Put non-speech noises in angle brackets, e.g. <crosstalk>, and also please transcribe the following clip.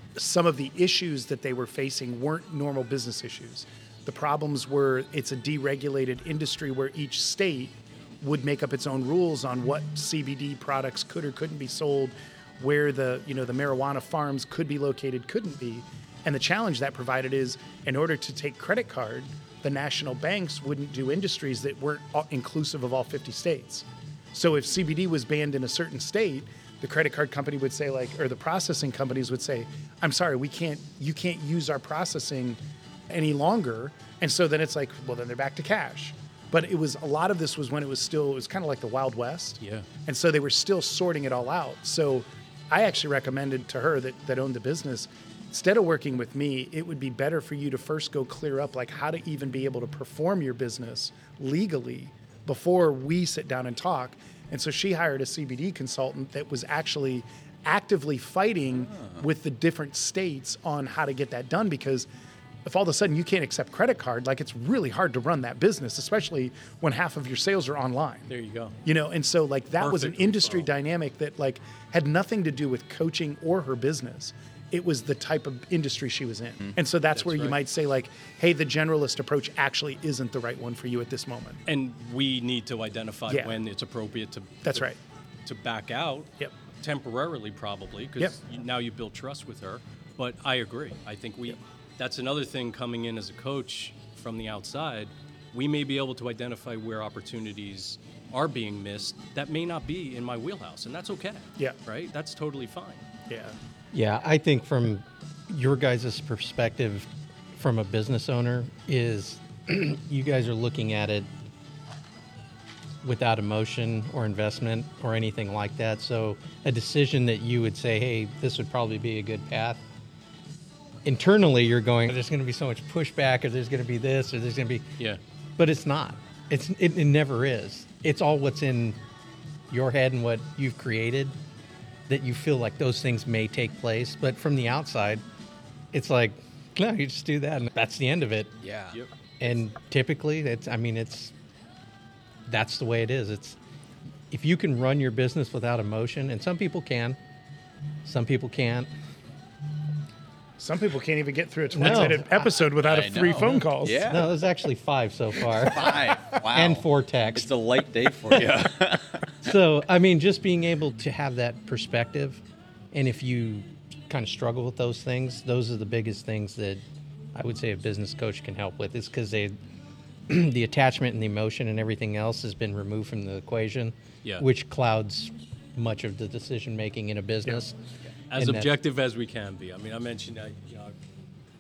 some of the issues that they were facing weren't normal business issues. The problems were it's a deregulated industry where each state would make up its own rules on what CBD products could or couldn't be sold, where the you know the marijuana farms could be located, couldn't be. And the challenge that provided is in order to take credit card, the national banks wouldn't do industries that weren't inclusive of all 50 states. So if CBD was banned in a certain state, the credit card company would say like or the processing companies would say, "I'm sorry, we can't you can't use our processing any longer." And so then it's like, well then they're back to cash. But it was a lot of this was when it was still it was kind of like the Wild West. Yeah. And so they were still sorting it all out. So I actually recommended to her that that owned the business instead of working with me, it would be better for you to first go clear up like how to even be able to perform your business legally before we sit down and talk. And so she hired a CBD consultant that was actually actively fighting with the different states on how to get that done because if all of a sudden you can't accept credit card, like it's really hard to run that business, especially when half of your sales are online. there you go. You know, and so like that was an industry dynamic that like had nothing to do with coaching or her business. It was the type of industry she was in. Mm-hmm. And so that's, where you might say, like, hey, the generalist approach actually isn't the right one for you at this moment. And we need to identify Yeah. when it's appropriate to. That's to- right. To back out. Yep. Temporarily, probably, because Yep. now you build trust with her. But I agree. I think we. That's another thing coming in as a coach from the outside. We may be able to identify where opportunities are being missed that may not be in my wheelhouse, and that's okay. Yeah. Right. That's totally fine. Yeah. Yeah, I think from your guys' perspective, from a business owner, is <clears throat> you guys are looking at it without emotion or investment or anything like that. So a decision that you would say, hey, this would probably be a good path. Internally, you're going, there's going to be so much pushback, or there's going to be this, or there's going to be, Yeah. but it's not. It's it, it never is. It's all what's in your head and what you've created that you feel like those things may take place. But from the outside, it's like, no, you just do that, and that's the end of it. Yeah. Yep. And typically, it's I mean, it's that's the way it is. It's if you can run your business without emotion, and some people can, some people can't. Some people can't even get through a 20 No. minute episode without I a three know. phone calls. Yeah. No, there's actually five so far, Five. <laughs> Wow. and four texts. It's a light day for you. <laughs> <laughs> so I mean, just being able to have that perspective, and if you kind of struggle with those things, those are the biggest things that I would say a business coach can help with. Is because they, <clears throat> the attachment and the emotion and everything else has been removed from the equation, Yeah. which clouds much of the decision making in a business. as And objective as we can be. I mean, I mentioned uh, you know,